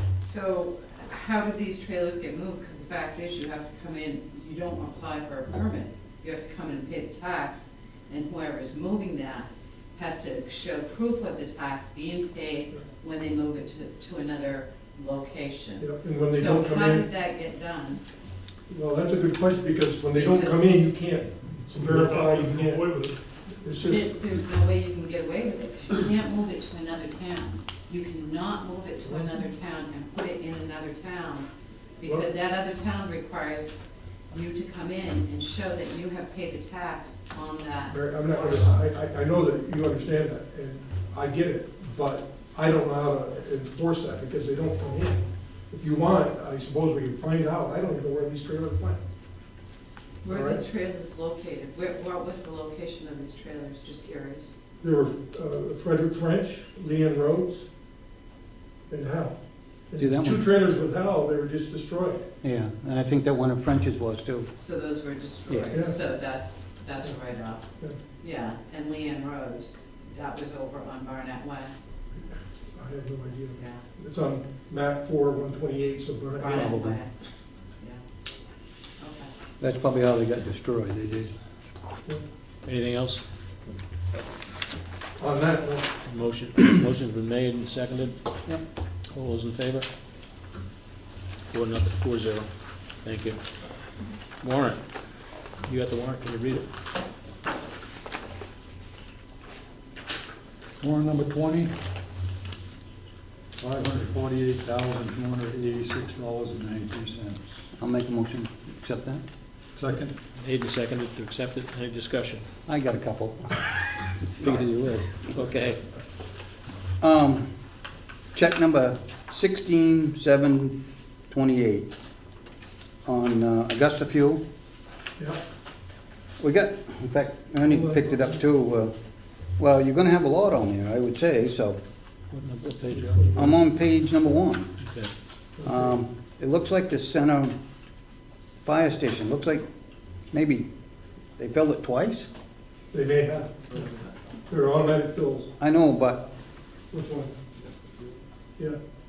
So how did these trailers get moved? Because the fact is, you have to come in, you don't apply for a permit. You have to come and pay the tax, and whoever is moving that has to show proof of the tax being paid when they move it to, to another you location. know, and when they So don't come how did in, that get done? well, that's a good question, because when they don't come in, you can't verify, you can't. It's There- just, There's no way you can get away with it. 'cause You can't move it to another town. You cannot move it to another town and put it in another town, because that other town requires you to come in and show that you have paid the tax on that. Mary, I'm not gonna, I, I, I know that you understand that, and I get it, but I don't know how to enforce that, because they don't come in. If you want, I suppose we can find out, I don't even know where these trailers went. Where this trailer is located, where, what was the location of these trailers, just curious? There were uh, Frederick French, Leanne Rhodes, and Hal. And See, that Two one- trailers with Hal, they were just destroyed. Yeah, and I think that one of French's was too. So those were Yeah. destroyed, so that's, that's right up. Yeah. Yeah, and Leanne Rose, that was over on Barnett Way, I have no idea. yeah. It's on map four, one twenty-eight, so Burnett. Right, that's Probably. why. Yeah. Okay. That's probably how they got destroyed, they just, anything else? On that one. Motion, motion's been made and seconded. Yep. All those in favor? Four, nothing, four zero. Thank you. Warrant. You got the warrant, can you read it? Warrant number twenty, five hundred forty-eight thousand, two hundred eighty-six dollars and ninety-three cents. I'll make a motion, accept that. Second, Made and seconded to accept it. Any discussion? I got a couple. Figured you would. Okay. Um, check number sixteen seven twenty-eight on uh, Augusta Fuel. Yeah. We got, in fact, Ernie picked it up too. uh, Well, you're gonna have a lot on there, I would say, so. What number, what page are you I'm on page number one. on? Okay. Um, It looks like the center fire station, looks like maybe they filled it twice? They may have. They're automatic fills. I know, but Which one? Yeah.